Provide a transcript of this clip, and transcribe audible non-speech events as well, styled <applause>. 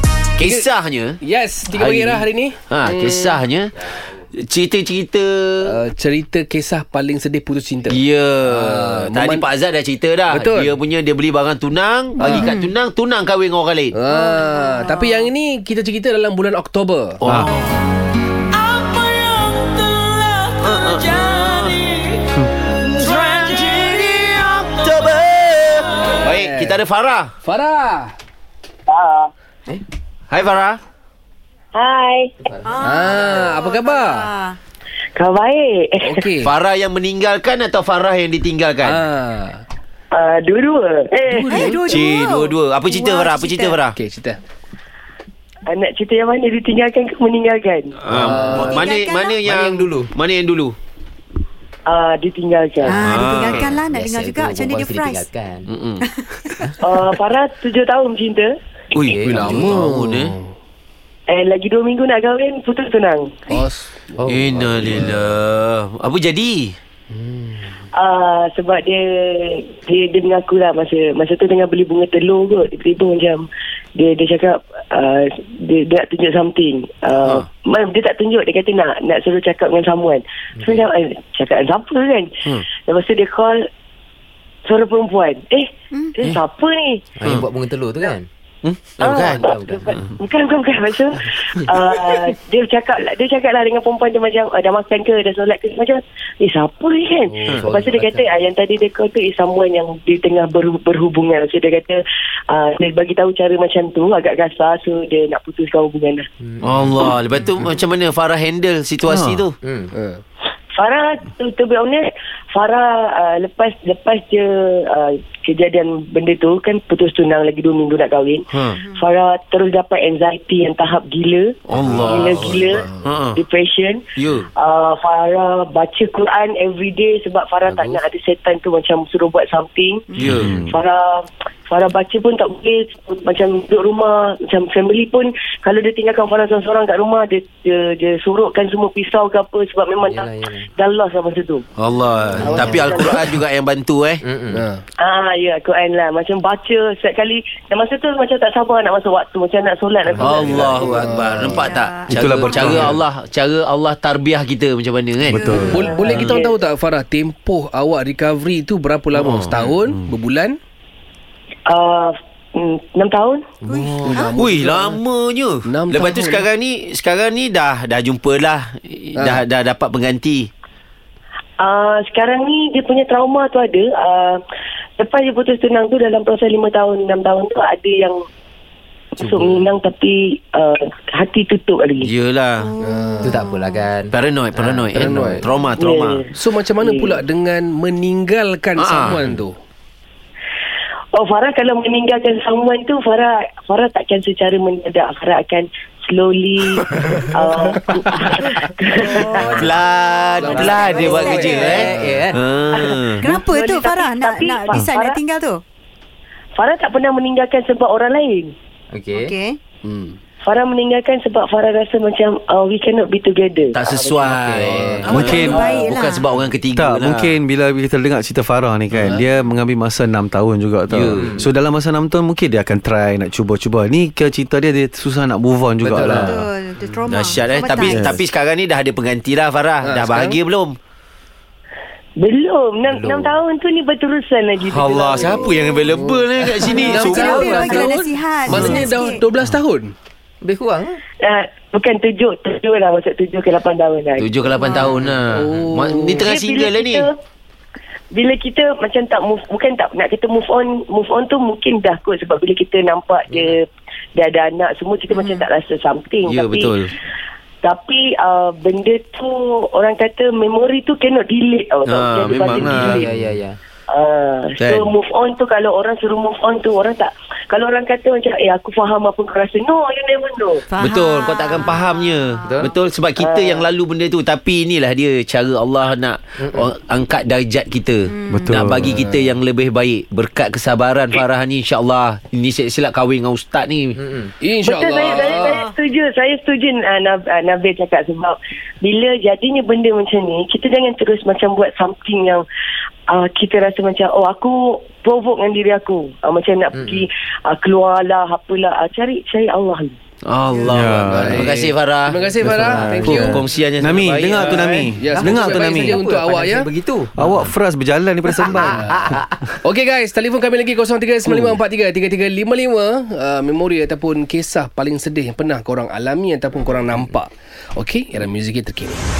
Kisahnya Yes, tiga Hari- pagi Era hari ni. ha, Kisahnya Cerita-cerita Uh, cerita kisah paling sedih putus cinta. Ya Ah, Tadi momen- Pak Azad dah cerita dah Betul. Dia punya Dia beli barang tunang Bagi kat tunang Tunang kahwin dengan orang lain Ah, tapi yang ini kita cerita dalam bulan Oktober. oh. ha. Apa yang telah terjadi Tragedi Oktober Baik Kita ada Farah Farah. Hai Farah Hai. Ah, apa khabar? Kau baik. Okey. Farah yang meninggalkan Atau Farah yang ditinggalkan Eh. Ah. Uh, dua-dua. Eh, Eh dua-dua Cik, dua-dua Apa cerita Wah, Farah Apa cerita Farah Okey, cerita. Ah, nak cerita yang mana ditinggalkan ke meninggalkan? Ah, mana Tinggalkan mana lah. yang, dulu? Mana yang dulu? Uh, ditinggalkan. Ah, Ah. ditinggalkan lah Nak dengar juga Macam mana dia fries Kan. Uh, Farah tujuh tahun cinta. Ui, eh, lama tahun eh. And lagi dua minggu nak kahwin, putus tunang. Os. Oh, Innalillah. Apa jadi? Uh, sebab dia, dia dia mengaku lah masa masa tu tengah beli bunga telur kot. Tiba-tiba macam dia dia cakap uh, dia, dia nak tunjuk something. Uh, huh. Dia tak tunjuk, dia kata nak nak suruh cakap dengan someone. So macam eh, cakap dengan siapa kan? Hmm. Lepas tu dia call suara perempuan. Eh, hmm. eh, siapa ni? Ha. Hmm. Yang buat bunga telur tu kan? Ah. Oh, kan? Ah, bukan. Hmm. Bukan, bukan, bukan. Lepas <laughs> tu, uh, dia cakap, dia cakap lah dengan perempuan dia macam, uh, dah makan ke, dah solat ke. Macam, eh siapa ni kan? Oh, Lepas tu dia kata, ah, yang tadi dia call tu is someone yang dia tengah berhu- berhubungan. So dia kata, uh, dia bagi tahu cara macam tu, agak kasar. So dia nak putuskan hubungan lah. Allah. Lepas tu macam mana Farah handle situasi tu? Hmm. Ah. Farah to, to be honest Farah uh, lepas lepas dia uh, kejadian benda tu kan putus tunang lagi 2 minggu nak kahwin. Hmm. Hmm. Farah terus dapat anxiety yang tahap gila. Allah. Gila-gila. Ha. Depression. You. Uh, Farah baca Quran every day sebab Farah tak nak ada setan tu macam suruh buat something. Ya. Hmm. Farah Farah baca pun tak boleh macam duduk rumah macam family pun kalau dia tinggalkan Farah seorang-seorang kat rumah dia, dia dia surutkan semua pisau ke apa sebab memang Yelah, yalah, yelah. dah dah lost lah masa tu. Allah. Tapi Al-Quran juga yang bantu eh. Mm-mm. Ah. Ah ya Quran lah macam baca setiap kali dan masa tu macam tak sabar nak masuk waktu macam nak solat lah. nak solat. Allahu Ya. akbar. Nampak tak? Cara, Itulah berkah. cara Allah, cara Allah tarbiah kita macam mana kan? Betul. Bo- boleh kita orang tahu tak Farah tempoh awak recovery tu berapa Oh. lama? Setahun, Hmm. berbulan? Ah mm, enam tahun. Oh, lama. Ui, lamanya. Enam Lepas tu tahun. Ha. sekarang ni, sekarang ni dah dah jumpa lah. Dah dah dapat pengganti. Ah sekarang ni dia punya trauma tu ada. Ah lepas dia putus tunang tu dalam proses lima tahun enam tahun tu ada yang masuk minang tapi ah, hati tutup lagi. Yelah. Tu tak apalah kan. Paranoid, paranoid. eh. Oh. Ha, paranoid. Trauma, trauma. Yeah. So macam mana pula dengan meninggalkan Ah. someone tu? Oh Farah kalau meninggalkan someone tu Farah Farah takkan secara mendadak Farah akan slowly uh, <laughs> Pelan-pelan dia buat kerja eh. Ya, Yeah. <laughs> Ah. Kenapa tu Tapi- Farah Nak tapi nak Fa- decide nak Farah- tinggal tu Farah tak pernah meninggalkan sebab orang lain Okay. okay. Ah. Okay Farah meninggalkan sebab Farah rasa macam uh, we cannot be together Tak sesuai. Ah, Okay. Mungkin- Baik lah. oh. bukan sebab orang ketiga Tak, lah. mungkin bila kita dengar cerita Farah ni Ha? kan, dia mengambil masa 6 tahun juga tau. Ya. Yeah. So dalam masa 6 tahun mungkin dia akan try nak cuba-cuba. Ni ke cerita dia dia susah nak move on jugalah. Betul Dia trauma Dahsyat eh Trauma Tapi time. tapi sekarang ni Dah ada pengganti lah Farah Dah bahagia belum? Belum 6, 6 tahun tu ni berterusan lagi Ha. tu. Siapa yang available ni Kat sini Enam Macam tahun, lebih enam bagi tahun. nasihat Maksudnya Nasihat dah sikit. 12 tahun? Lebih kurang lah. uh, Bukan tujuh Tujuh lah Maksud tujuh ke lapan tahun lah Tujuh ke lapan tahun lah Ma- Ni tengah Dia single lah ni bila kita macam tak move bukan tak nak kata move on move on tu mungkin dah kot sebab bila kita nampak dia dia ada anak semua kita macam tak rasa something Hmm. Ya tapi betul tapi uh, benda tu orang kata memori tu cannot delete Ah, tau Dia ada memang bahasa lah. delete. Ya, ya, ya. Ah, so Kan? move on tu kalau orang suruh move on tu orang tak kalau orang kata macam eh aku faham apa kau rasa no you never know Faham. Betul Kau tak akan fahamnya Betul, Betul. Sebab kita yang lalu benda tu Tapi inilah dia Cara Allah nak orang- Angkat darjat kita Betul. Nak bagi kita yang lebih baik Berkat kesabaran Farah ni InsyaAllah Ini silap-silap kahwin dengan ustaz ni Betul saya, saya, saya InsyaAllah. setuju Saya setuju uh, Nab, uh, Nabil cakap Sebab Bila jadinya benda macam ni Kita jangan terus macam buat something yang uh, kita rasa macam oh aku provoke dengan diri aku uh, macam nak hmm. pergi uh, keluarlah apalah uh, cari cari Allah ni Allah. Ya. Allah. Terima kasih Farah. Terima kasih Farah. Thank Untuk you. lah. Kongsiannya sangat Nami, baik. dengar tu Nami. Ya, Ya, semoga dengar tu baik Nami. saja untuk Apa awak, pandai ya? saya Begitu. Awak frust berjalan daripada Semban. <laughs> Okey guys, telefon kami lagi 0395433355 uh, memori ataupun kisah paling sedih yang pernah korang alami ataupun korang nampak. Okey, era muzik terkini.